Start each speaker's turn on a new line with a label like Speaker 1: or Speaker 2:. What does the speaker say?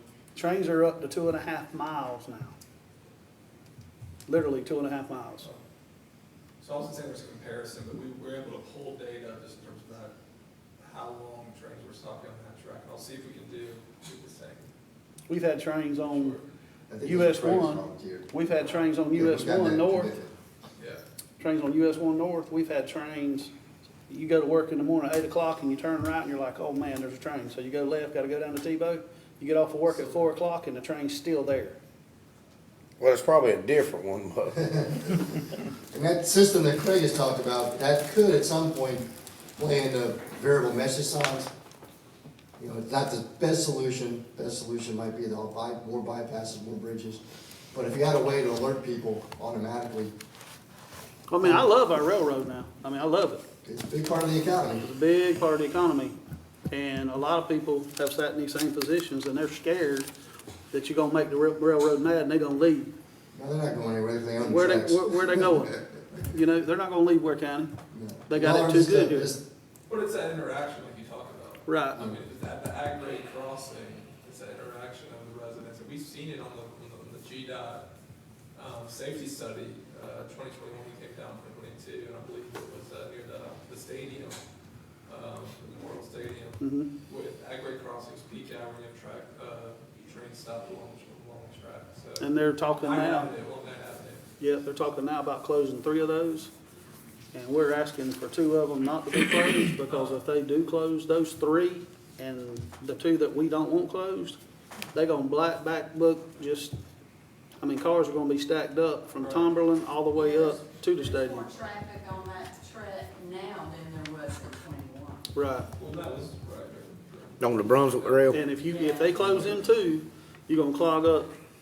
Speaker 1: Trains are up to two and a half miles now. Literally two and a half miles.
Speaker 2: So I wasn't saying there's a comparison, but we were able to pull data just in terms of that, how long trains were stopping on that track. And I'll see if we can do, do the same.
Speaker 1: We've had trains on,
Speaker 3: I think there's
Speaker 1: US
Speaker 3: a trains
Speaker 1: one.
Speaker 3: volunteer.
Speaker 1: we've had trains on
Speaker 3: Yeah, we've
Speaker 1: US
Speaker 3: got
Speaker 1: one
Speaker 3: that
Speaker 1: north,
Speaker 3: committed.
Speaker 2: Yeah.
Speaker 1: trains on US one north, we've had trains. You go to work in the morning at eight o'clock and you turn right and you're like, oh man, there's a train. So you go left, gotta go down to Tebow. You get off of work at four o'clock and the train's still there.
Speaker 4: Well, it's probably a different one, but
Speaker 3: And that system that Craig has talked about, that could at some point play into variable message signs. You know, it's not the best solution, best solution might be the buy, more bypasses, more bridges. But if you had a way to alert people automatically,
Speaker 1: I mean, I love our railroad now. I mean, I love it.
Speaker 3: it's a big part of the economy.
Speaker 1: It's a big part of the economy, and a lot of people have sat in these same positions, and they're scared that you're gonna make the rail- railroad mad, and they're gonna leave.
Speaker 3: No, they're not going anywhere, they're on the
Speaker 1: Where
Speaker 3: tracks.
Speaker 1: they, where where they going? You know, they're not gonna leave Ware County.
Speaker 3: No.
Speaker 1: They got
Speaker 3: No,
Speaker 1: it
Speaker 3: I'm
Speaker 1: too
Speaker 3: just-
Speaker 1: good, dude.
Speaker 3: just-
Speaker 2: But it's that interaction like you talk about.
Speaker 1: Right.
Speaker 2: I mean, it's that, the ag grade crossing, it's that interaction of the residents. And we've seen it on the, on the, on the GDOT, um, safety study, uh, twenty twenty-one, we came down from twenty-two, and I believe it was, uh, near the, the stadium, um, the Memorial Stadium.
Speaker 1: Mhm.
Speaker 2: with Agway Crossings, Peak Avenue track, uh, train stop along, along the track, so.
Speaker 1: And they're talking
Speaker 2: High
Speaker 1: now,
Speaker 2: Avenue, along that avenue.
Speaker 1: yeah, they're talking now about closing three of those, and we're asking for two of them not to be closed, because if they do close those three, and the two that we don't want closed, they gonna black back book just, I mean, cars are gonna be stacked up from Tomberlin all the way up to the
Speaker 5: There's
Speaker 1: stadium.
Speaker 5: More traffic on that track now than there was in twenty-one.
Speaker 1: Right,
Speaker 2: Well, that was right there.
Speaker 4: on the Brunswick Rail,
Speaker 1: and if you, if they close them too, you're gonna clog up